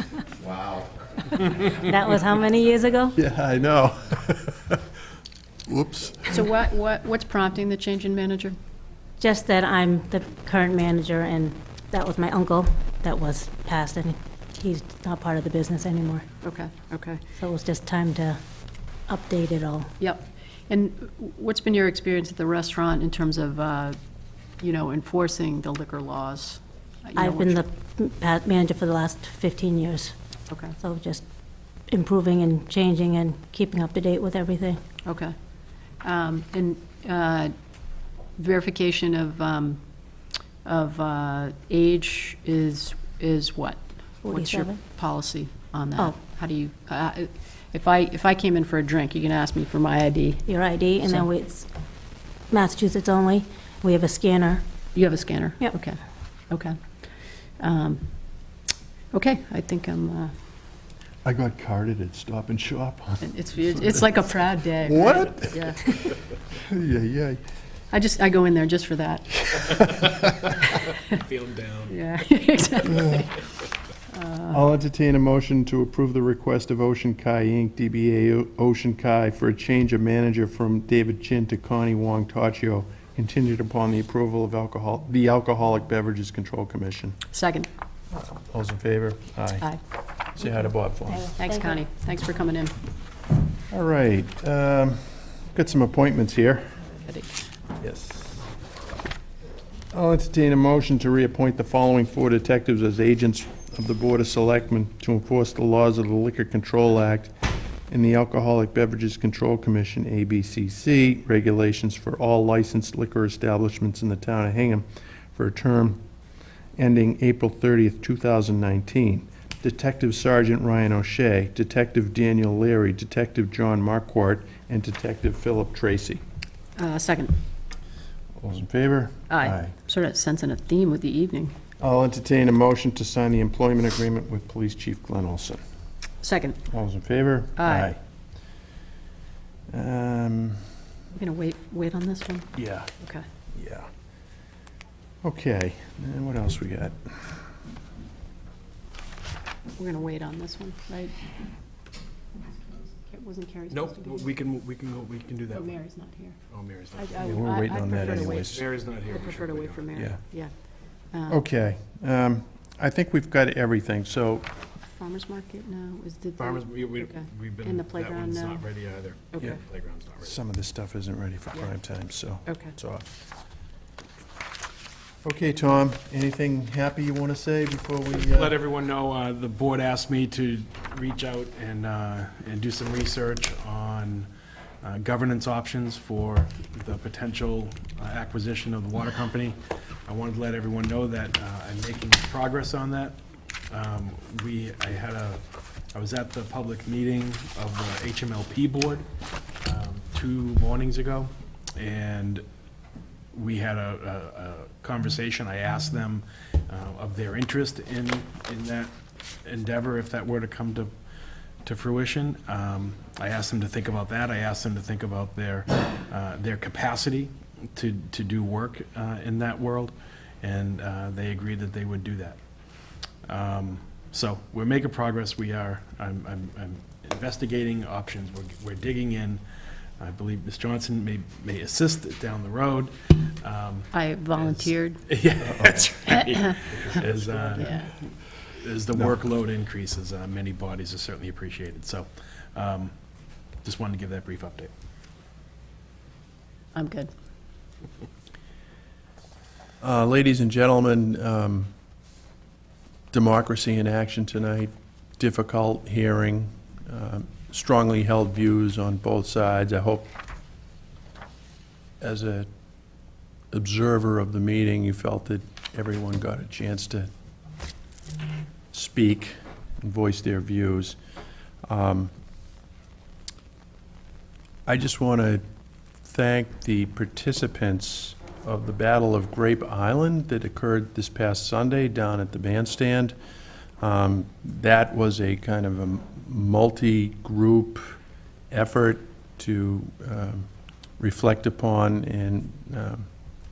Wow. That was how many years ago? Yeah, I know. Whoops. So what, what, what's prompting the change in manager? Just that I'm the current manager, and that was my uncle that was passed, and he's not part of the business anymore. Okay, okay, So it was just time to update it all. yep. And what's been your experience at the restaurant in terms of, uh, you know, enforcing the liquor laws? You know, I've been the what's- pa- manager for the last 15 years, Okay, so just improving and changing and keeping up to date with everything. okay. Um, And uh, verification of, um, of uh, age is, is what? What's your 47. policy on that? Oh. How do you, uh, if I, if I came in for a drink, you can ask me for my ID. Your ID, and then So- we- it's Massachusetts only. We have a scanner. You have a scanner? Yep. Okay, okay. Um, Okay, I think I'm, uh, I got carded at Stop and Shop. it's, it's like a proud day. right? What? Yeah, Yeah, yeah. I just, I go in there just for that. Feel down. Yeah, exactly. I'll entertain a motion to approve the request of Ocean Kai Inc., DBA O- Ocean Kai, for a change of manager from David Chin to Connie Wong Taccio, contingent upon the approval of alcohol, the Alcoholic Beverages Control Commission. Second, All those in favor? Aye. aye. Say hi to Bob for us. Thanks, Thank you. Connie. Thanks for coming in. All right, um, got some appointments here. Yes. I'll entertain a motion to reappoint the following four detectives as agents of the Board of Selectmen to enforce the laws of the Liquor Control Act and the Alcoholic Beverages Control Commission, ABCC, regulations for all licensed liquor establishments in the town of Hingham for a term ending April 30th, 2019. Detective Sergeant Ryan O'Shea, Detective Daniel Leary, Detective John Marquardt, and Detective Philip Tracy. Uh, Second, All those in favor? aye. Sort of sensing a theme with the evening. I'll entertain a motion to sign the employment agreement with Police Chief Glenn Olson. Second, All those in favor? Aye. Aye. Um, you gonna wait, wait on this one? yeah, Okay. yeah. Okay, and what else we got? We're gonna wait on this one, right? Wasn't Carrie supposed Nope, to be? we can, we can go, we can do Oh, that one. Mary's not here. Oh, Mary's not. I- I- Yeah, we're I- waiting I'd on that prefer to wait. anyways. Mary's not here. I we prefer should to wait on for it. Mary, Yeah. yeah. Uh-huh. Okay, um, I think we've got everything, so, Farmers market now, is the. Farmers, we, we- Okay. we've been, And the that playground one's now? not ready either. Okay, Playground's not ready. some of this stuff isn't ready for Yeah. prime time, so okay. it's off. Okay, Tom, anything happy you want to say before we? uh, Let everyone know, uh, the board asked me to reach out and, uh, and do some research on uh, governance options for the potential uh, acquisition of the water company. I wanted to let everyone know that uh, I'm making progress on that. Um, We, I had a, I was at the public meeting of the HMLP board um, two mornings ago, and we had a, a- a conversation, I asked them uh, of their interest in, in that endeavor, if that were to come to, to fruition. Um, I asked them to think about that, I asked them to think about their, uh, their capacity to, to do work uh, in that world, and uh, they agreed that they would do that. Um, So we're making progress, we are, I'm, I'm I'm investigating options, we're, we're digging in. I believe Ms. Johnson may, may assist down the road. Um, I volunteered, Yeah, that's right. As, uh, yeah. as the workload increases, uh, many bodies are certainly appreciated, so um, just wanted to give that brief update. I'm good. Uh, Ladies and gentlemen, um, democracy in action tonight, difficult hearing, um, strongly held views on both sides. I hope, as a observer of the meeting, you felt that everyone got a chance to speak and voice their views. Um, I just want to thank the participants of the Battle of Grape Island that occurred this past Sunday down at the bandstand. Um, That was a kind of a multi-group effort to um, reflect upon and um,